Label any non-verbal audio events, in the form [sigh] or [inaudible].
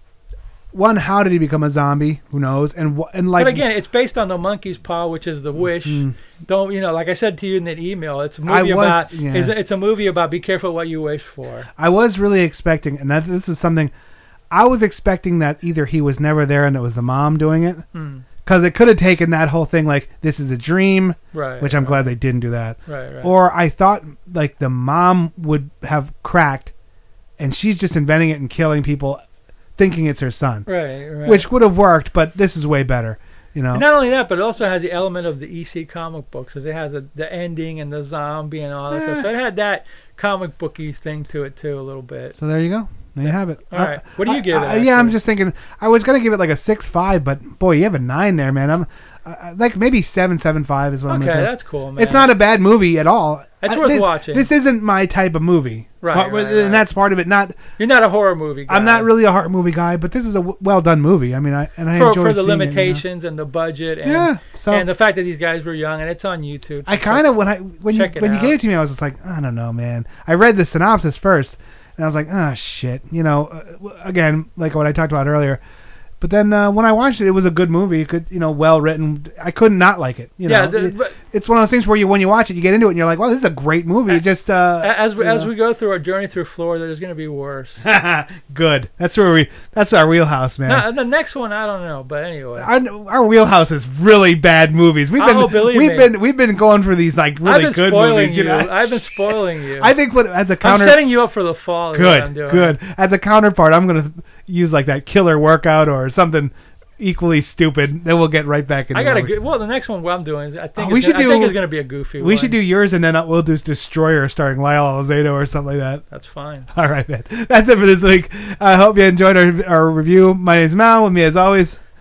one, how did he become a zombie? Who knows? And wh- and like, but again, it's based on the monkey's paw, which is the wish. Don't you know? Like I said to you in that email, it's a Mm-hmm. I movie was- about. yeah. It's, it's a movie about be careful what you wish for. I was really expecting, and that this is something, I was expecting that either he was never there and it was the mom doing it, Hmm. because it could have taken that whole thing like this is a dream, Right, which I'm right. glad they didn't do that. Right, right. Or I thought like the mom would have cracked, and she's just inventing it and killing people, thinking it's her son. Right, right. which would have worked, but this is way better. You know, And not only that, but it also has the element of the EC comic books, because it has the the ending and the zombie and all that Eh. stuff. So it had that comic booky thing to it too, a little bit. So there you go. There you have it. All right. What do you I- give it, I- yeah, I'm actually? just thinking. I was gonna give it like a six five, but boy, you have a nine there, man. I'm uh, like maybe seven seven five is what I'm okay, gonna. do. that's cool, man. It's not a bad movie at all. That's I- worth this, watching. This isn't my type of movie. Right, But- right, and right. that's part of it. Not You're not a horror movie guy. I'm not really a horror movie guy, but this is a w- well done movie. I mean, I and I for, enjoy for the seeing it, you know. limitations and the budget and Yeah, so- and the fact that these guys were young and it's on YouTube. I kind of when I when you Check it when you gave out. it to me, I was just like, I don't know, man. I read the synopsis first, and I was like, ah, shit. You know, uh, w- again, like what I talked about earlier. But then uh, when I watched it, it was a good movie. It could, you know, well written. I could not like it. You Yeah, know, the- It- but- it's one of those things where you when you watch it, you get into it, and you're like, wow, this is a great movie. It just uh, A- as we, you as know. we go through our journey through Florida, there's going to be worse. [laughs] good. That's where we. That's our wheelhouse, man. Now, the next one, I don't know, but anyway. our, our wheelhouse is really bad movies. We've been Oh, believe we've me. been we've been going for these like I've really been good spoiling movies. you. You know, I've been spoiling you. [laughs] I think what as a counter I'm setting you up for the fall. is what I'm good doing. good as a counterpart, I'm gonna use like that killer workout or something equally stupid. Then we'll get right back into. I got a what we- good. Well, the next one what I'm doing is I think Oh, we it's gonna- should I think do- it's going to be a goofy one. We should do yours and then uh, we'll do Destroyer starring Lyle Alzado or something like that. [laughs] That's fine. All right, man. That's it for this week. I hope you enjoyed our, our review. My name is Mal. With me as always,